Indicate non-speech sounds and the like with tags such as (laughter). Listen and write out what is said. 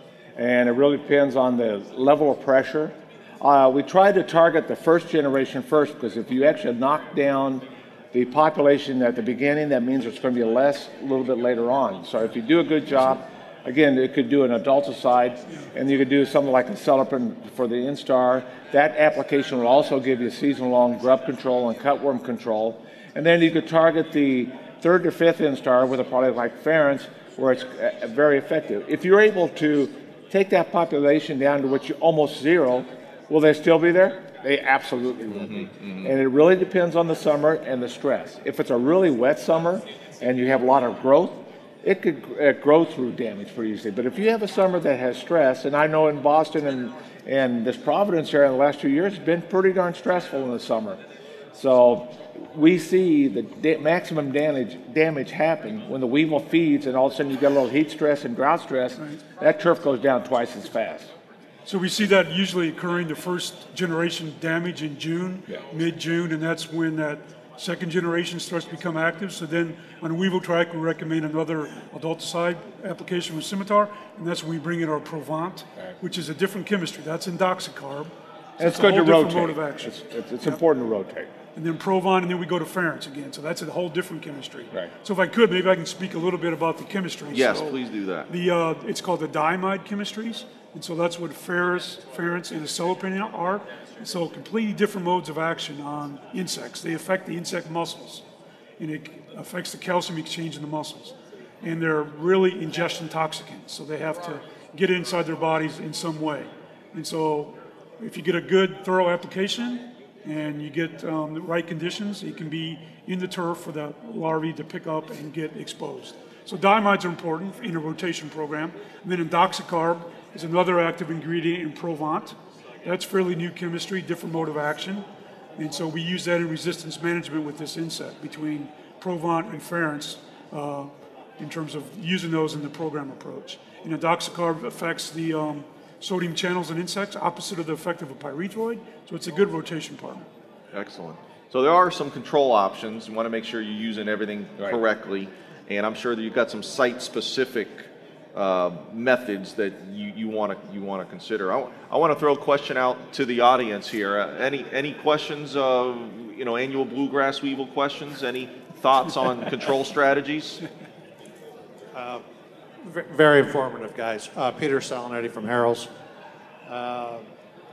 and it really depends on the level of pressure. Uh, we try to target the first generation first because if you actually knock down the population at the beginning, that means there's going to be less a little bit later on. So if you do a good job, again, it could do an adulticide, and you could do something like Acelepryn for the instar. That application will also give you season-long grub control and cutworm control. And then you could target the third or fifth instar with a product like Ference, where it's uh, uh, very effective. If you're able to take that population down to which you almost zero, will they still be there? They absolutely will be. Mm-hmm, mm-hmm. And it really depends on the summer and the stress. If it's a really wet summer and you have a lot of growth, it could uh, grow through damage pretty easily. But if you have a summer that has stress, and I know in Boston and, and this Providence area in the last few years, it's been pretty darn stressful in the summer. So we see the da- maximum damage damage happen when the weevil feeds, and all of a sudden you get a little heat stress and drought stress. That turf goes down twice as fast. So we see that usually occurring the first generation damage in June, Yeah. mid-June, and that's when that second generation starts to become active. So then on a Weevil Track, we recommend another adulticide application with Scimitar, and that's when we bring in our Provaunt, which is a different chemistry. That's indoxacarb. So And it's good to whole different rotate. mode of action. It's, it's, it's important to rotate. And then Provaunt, and then we go to Ference again. So that's a whole different chemistry. Right. So if I could, maybe I can speak a little bit about the chemistry. Yes, So- please do that. the, uh, it's called the diamide chemistries, and so that's what ferrous, Ference, and Acelepryn are. So completely different modes of action on insects. They affect the insect muscles, and it affects the calcium exchange in the muscles. And they're really ingestion toxicants, so they have to get inside their bodies in some way. And so if you get a good, thorough application, and you get um, the right conditions, it can be in the turf for the larvae to pick up and get exposed. So diamides are important in a rotation program. And then indoxacarb is another active ingredient in Provaunt. That's fairly new chemistry, different mode of action. And so we use that in resistance management with this insect between Provaunt and Ference uh, in terms of using those in the program approach. And indoxacarb affects the um, sodium channels in insects, opposite of the effect of a pyrethroid. So it's a good rotation partner. Excellent. So there are some control options. You want to make sure you're using everything Right. correctly, and I'm sure that you've got some site-specific uh, methods that you, you want to you want to consider. I, I want to throw a question out to the audience here. Uh, any any questions? Uh, you know, annual bluegrass weevil questions. Any thoughts on (laughs) control strategies? V- Very informative, guys. Uh, Peter Salinetti from Harrell's. Uh,